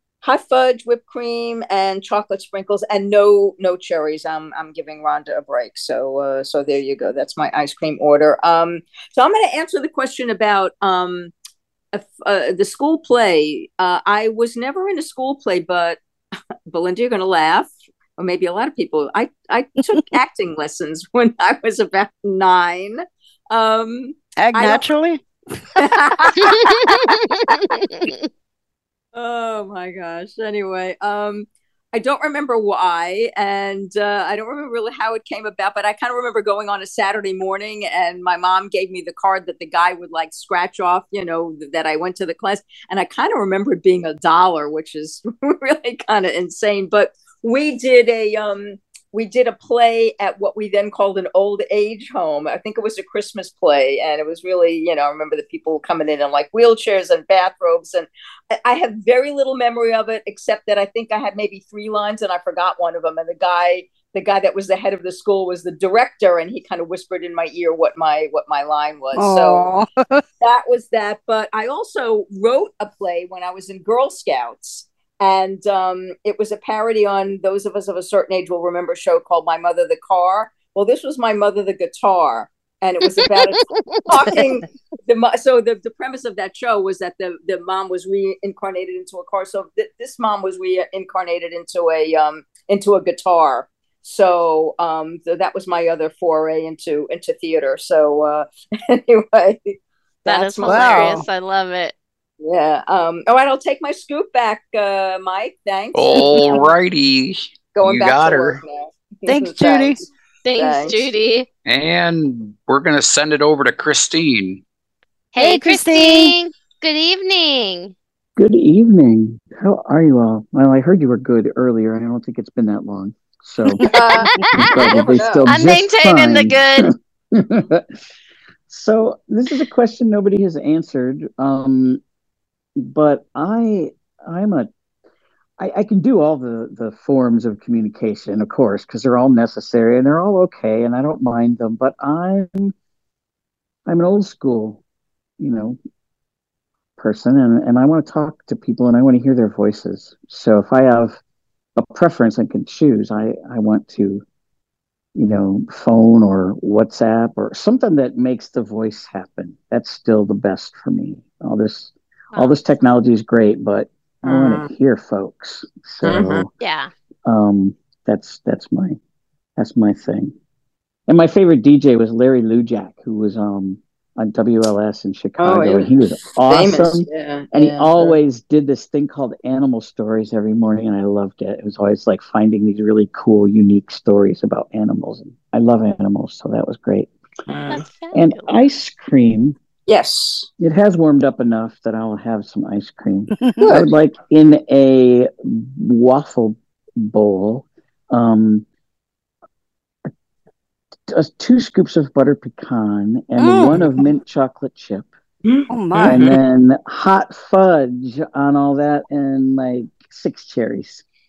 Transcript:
hot fudge, whipped cream, and chocolate sprinkles, and no no cherries. I'm I'm giving Rhonda a break. So uh, so there you go. That's my ice cream order. Um, so I'm gonna answer the question about um. Uh, the school play. Uh, I was never in a school play, but Belinda, you're going to laugh, or maybe a lot of people. I I took acting lessons when I was about nine. Um, act naturally. oh my gosh. Anyway, um, I don't remember why, and uh, I don't remember really how it came about, but I kind of remember going on a Saturday morning, and my mom gave me the card that the guy would like scratch off, you know, th- that I went to the class, and I kind of remember it being a dollar, which is really kind of insane. But we did a um, we did a play at what we then called an old age home. I think it was a Christmas play, and it was really, you know, I remember the people coming in in like wheelchairs and bathrobes, and I- have very little memory of it, except that I think I had maybe three lines, and I forgot one of them. And the guy, the guy that was the head of the school, was the director, and he kind of whispered in my ear what my what my line was. So that was that. But I also wrote a play when I was in Girl Scouts. And um, it was a parody on those of us of a certain age will remember a show called My Mother the Car. Well, this was My Mother the Guitar. and it was about talking. The so the, the premise of that show was that the the mom was reincarnated into a car. So th- this mom was reincarnated into a um into a guitar. So um th- that was my other foray into into theater. So uh anyway, That that's is my hilarious. I love it. Yeah. Um. All right, I'll take my scoop back, uh, Mike. Thanks. All righty. Going you back got to her. work now. Thanks, Judy. Thanks. Thanks, Thanks. Judy. And we're going to send it over to Christine. Hey, Hey, Christine. Christine. Good evening. Good evening. How are you all? Well, I heard you were good earlier, and I don't think it's been that long. So you're probably still I'm just maintaining the good. so this is a question nobody has answered. Um, but I, I'm a, I, I can do all the the forms of communication, of course, because they're all necessary and they're all okay, and I don't mind them. But I'm, I'm an old school, you know, person and, and I want to talk to people and I want to hear their voices. So if I have a preference and can choose, I, I want to, you know, phone or WhatsApp or something that makes the voice happen. That's still the best for me. All this all this technology is great, but I want to hear folks. So Mhm. Yeah. um that's that's my that's my thing. And my favorite DJ was Larry Lujack, who was um on WLS in Chicago, yeah. and he was awesome. yeah, and he yeah. always did this thing called Animal Stories every morning, and I loved it. It was always like finding these really cool, unique stories about animals. And I love animals, so that was great. And ice cream. Yes. It has warmed up enough that I'll have some ice cream. I would like in a waffle bowl, um, uh, two scoops of butter pecan and Mm. one of mint chocolate chip. Oh my. And then hot fudge on all that and like six cherries.